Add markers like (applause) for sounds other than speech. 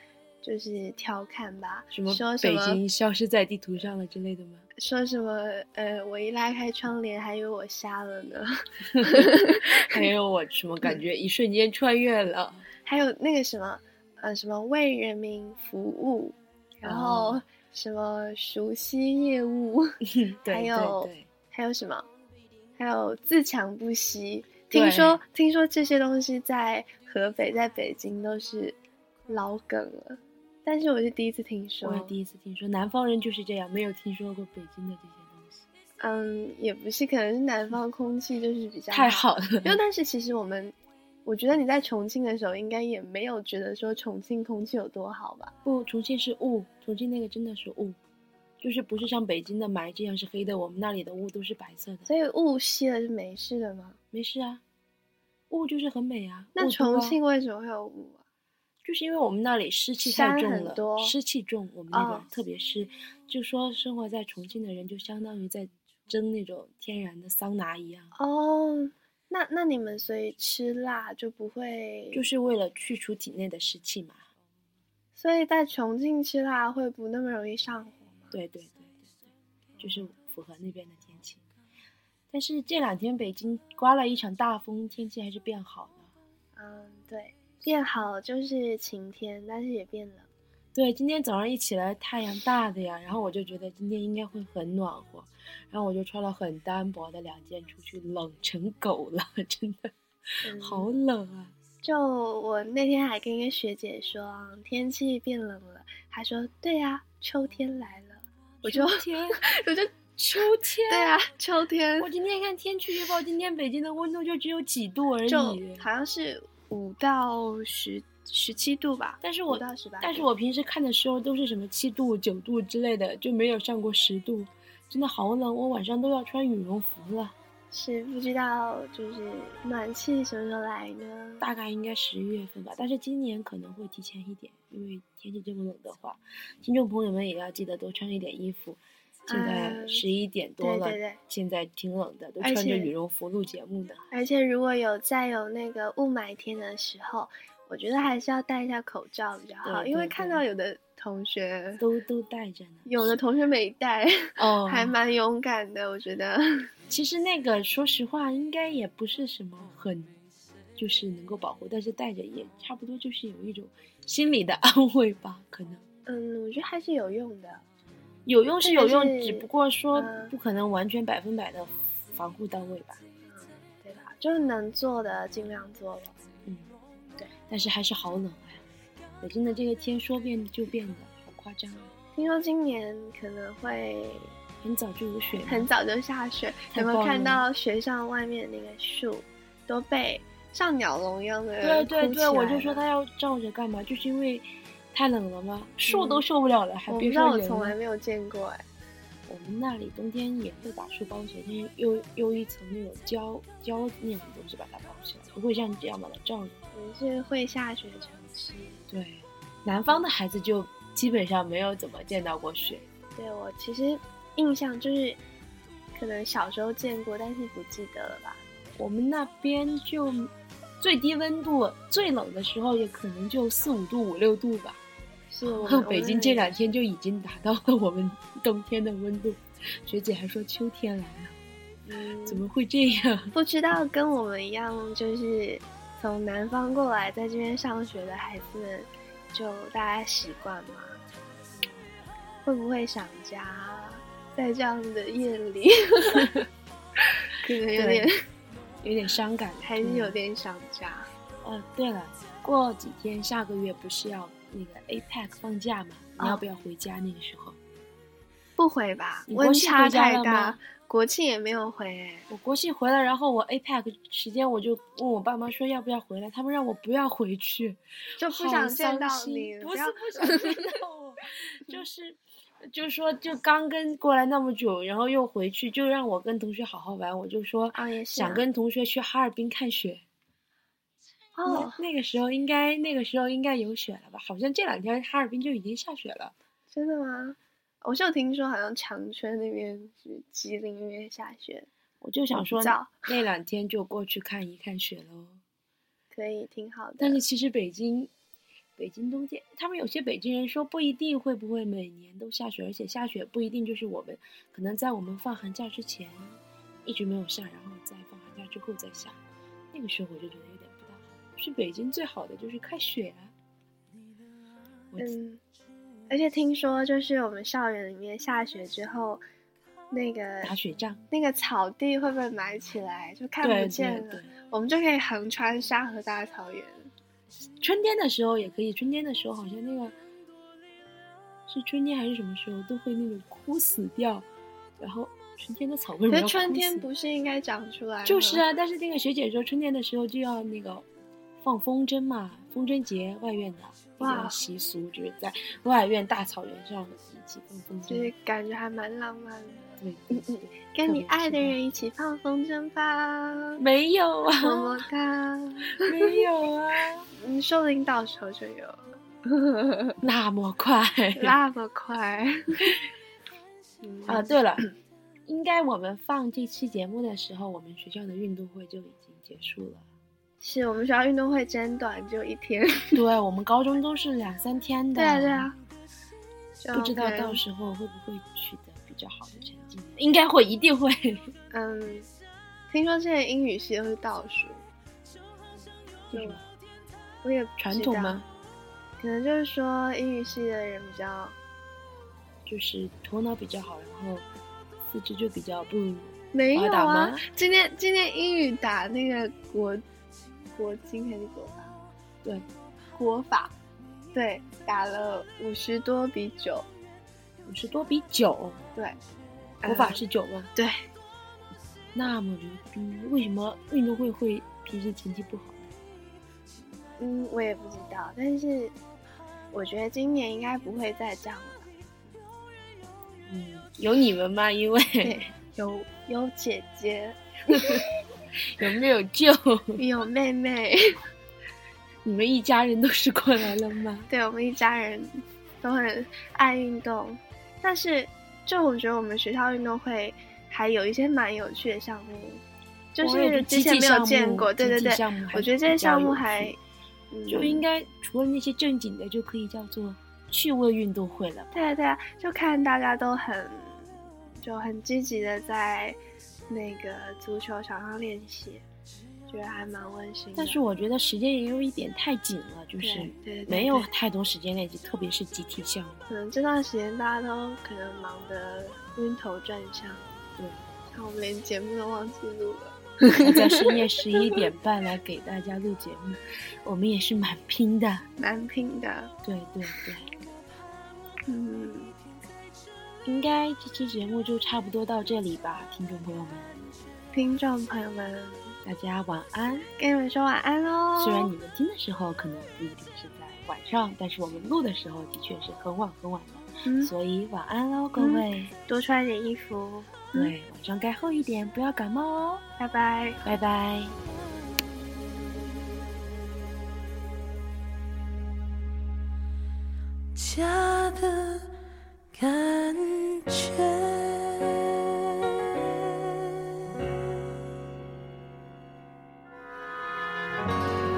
就是调侃吧，什么说什北么京消失在地图上了之类的吗？说什么呃，我一拉开窗帘，还以为我瞎了呢。 (laughs) 还有我什么嗯感觉一瞬间穿越了？ (laughs) 还有那个什么，呃，什么为人民服务，然后哦什么熟悉业务， (laughs) 对还有对对还有什么，还有自强不息。对听说听说这些东西在河北、在北京都是老梗了，但是我是第一次听说我。也第一次听说，南方人就是这样，没有听说过北京的这些东西，嗯，也不是，可能是南方空气就是比较太好了。 (laughs) 因为但是其实我们，我觉得你在重庆的时候，应该也没有觉得说重庆空气有多好吧？不，重庆是雾，重庆那个真的是雾，就是不是像北京的霾这样是黑的，我们那里的雾都是白色的。所以雾吸了是没事的吗？没事啊，雾就是很美啊。雾那多重啊庆为什么会有雾啊？就是因为我们那里湿气山太重很了多，湿气重，我们那边、哦特别湿。就说生活在重庆的人，就相当于在蒸那种天然的桑拿一样，哦，那那你们所以吃辣就不会，就是为了去除体内的湿气嘛。所以在重庆吃辣会不那么容易上火吗？对对对对对，就是符合那边的天气。但是这两天北京刮了一场大风，天气还是变好了。嗯，对，变好就是晴天，但是也变冷。对，今天早上一起来太阳大的呀，然后我就觉得今天应该会很暖和，然后我就穿了很单薄的两件出去，冷成狗了， (laughs) 真的嗯好冷啊！就我那天还跟一个学姐说天气变冷了，她说对啊，秋天来了。我就秋 (laughs) 天，我就秋天，对啊，秋天我今天看天气预报，今天北京的温度就只有几度而就已。好像是五到十十七度吧，但是五我到十八。但是我平时看的时候都是什么七度、九度之类的，就没有上过十度，真的好冷，我晚上都要穿羽绒服了。是不知道就是暖气什么时候来呢？大概应该十月份吧，但是今年可能会提前一点，因为天气这么冷的话，听众朋友们也要记得多穿一点衣服。现在嗯十一点多了，对对现在挺冷的，都而穿着且羽绒服录节目呢。而且如果有再有那个雾霾天的时候，我觉得还是要戴一下口罩比较好，对因为对看对到有的同学，都都带着呢。有的同学没戴，哦， (laughs) 还蛮勇敢的，我觉 (laughs) 得。其实那个说实话，应该也不是什么很，就是能够保护，但是戴着也差不多， (laughs) 就是有一种心理的安慰吧，可能。嗯，我觉得还是有用的。有用是有用，但是只不过说嗯不可能完全百分百的防护到位吧。对吧？就是能做的尽量做了。嗯，对，但是还是好冷哎呀！北京的这个天说变就变的，好夸张啊！听说今年可能会很早就有雪了，很早就下雪，太有没棒了有看到学校外面那个树都被像鸟笼一样的对对铺起对，我就来说了它要罩着干嘛？就是因为太冷了吗？树嗯都受不了了，还我不别知说道，我人从了来没有见过哎、我们那里冬天也会把树包起来，但是又又一层那种胶胶那种东西把它包起来，不会像这样把它罩着。我们是会下雪的城市。对，南方的孩子就基本上没有怎么见到过雪。对我其实印象就是，可能小时候见过，但是不记得了吧？我们那边就最低温度，最冷的时候也可能就四五度、五六度吧。是 (laughs) 我们北京这两天就已经达到了我们冬天的温度，学姐还说秋天来了，嗯怎么会这样？不知道跟我们一样，就是从南方过来在这边上学的孩子们，就大家习惯吗？会不会想家？在这样的夜 (laughs) 里， (laughs) 可能有点，有点伤感，还是嗯有点想家。哦，对了，过几天下个月不是要那个 APEC 放假吗？你哦要不要回家？那个时候，不回吧，你温国庆差回家太了大吗。国庆也没有回哎、我国庆回来，然后我 APEC 时间我就问我爸妈说要不要回来，他们让我不要回去， (laughs) 就不想见到你，不是要不想 (laughs) 见到我，就是。就说就刚跟过来那么久，然后又回去，就让我跟同学好好玩。我就说啊也是想啊跟同学去哈尔滨看雪。哦，那那个时候应该那个时候应该有雪了吧？好像这两天哈尔滨就已经下雪了。真的吗？我是有听说，好像长春那边是吉林那边下雪，我就想说知道那两天就过去看一看雪喽。可以挺好的。但是其实北京，北京冬天，他们有些北京人说不一定会不会每年都下雪，而且下雪不一定就是我们可能在我们放寒假之前一直没有下，然后在放寒假之后再下，那个时候我就觉得有点不大好。去北京最好的就是看雪啊。我嗯，而且听说就是我们校园里面下雪之后，那个打雪仗，那个草地会被埋起来，就看对不对见了，对，我们就可以横穿沙河大草原。春天的时候也可以，春天的时候好像那个是春天还是什么时候都会那种枯死掉，然后春天的草为什可么是要春枯天死不是应该长出来吗？就是啊，但是那个学姐说，春天的时候就要那个放风筝嘛，风筝节外院的一哇个习俗，就是在外院大草原上一起放风就是筝。感觉还蛮浪漫的。对，嗯嗯跟你爱的人一起放风筝 (laughs) 吧，没有啊， (laughs) 么么哒。没有啊，嗯，收领导时候就有 (laughs) 了，那么快 (laughs) 那么 (laughs) 快。嗯啊！对了，应该我们放这期节目的时候，我们学校的运动会就已经结束了。是我们学校运动会真短，只有一 (laughs) 天。对我们高中都是两三天的，对啊，对啊。。哦不知道就到跟时候会不会取得比较好的成绩，应该会，一 (laughs) 定会。嗯，听说现在英语系都是倒数，为什么我也不传知统道吗？？可能就是说英语系的人比较就是头脑比较好，然后四肢就比较不没有好打啊吗。今天今天英语打那个国国金还是国法？对，国法，对，打了五十多比九，五十多比九，对，头呃发是九吗？嗯对，那么牛逼，为什么运动会会平时成绩不好呢？嗯，我也不知道，但是我觉得今年应该不会再这样 (laughs) 了。嗯，有你们吗？因为对，有有姐姐， (laughs) 有没有救？ (laughs) 有妹妹，你们一家人都是过来了吗？对我们一家人都很爱运动，但是就我觉得我们学校运动会还有一些蛮有趣的项目，就我也觉是得之集前体没项有目见过，对对集体对项目，还我觉得这些比较项目有还嗯趣就应该除了那些正经的，就可以叫做趣味运动会了吧？对啊对啊，就看大家都很就很积极的在那个足球场上练习，就觉得还蛮温馨的。但是我觉得时间也有一点太紧了，就对是对对没有对太多时间练习，特别是集体项目。可能这段时间大家都可能忙得晕头转向，对，像我们连节目都忘记录了。还在深夜十一点半来给大家录节目，我们也是蛮拼的。蛮拼的，对对对，嗯，应该这期节目就差不多到这里吧，听众朋友们，听众朋友们，大家晚安。跟你们说晚安喽。虽然你们听的时候可能不一定是在晚上，但是我们录的时候的确是很晚很晚的，嗯，所以晚安喽，各嗯位。多穿点衣服，对，晚上盖厚一点，不要感冒哦。拜拜。拜拜。家的感觉。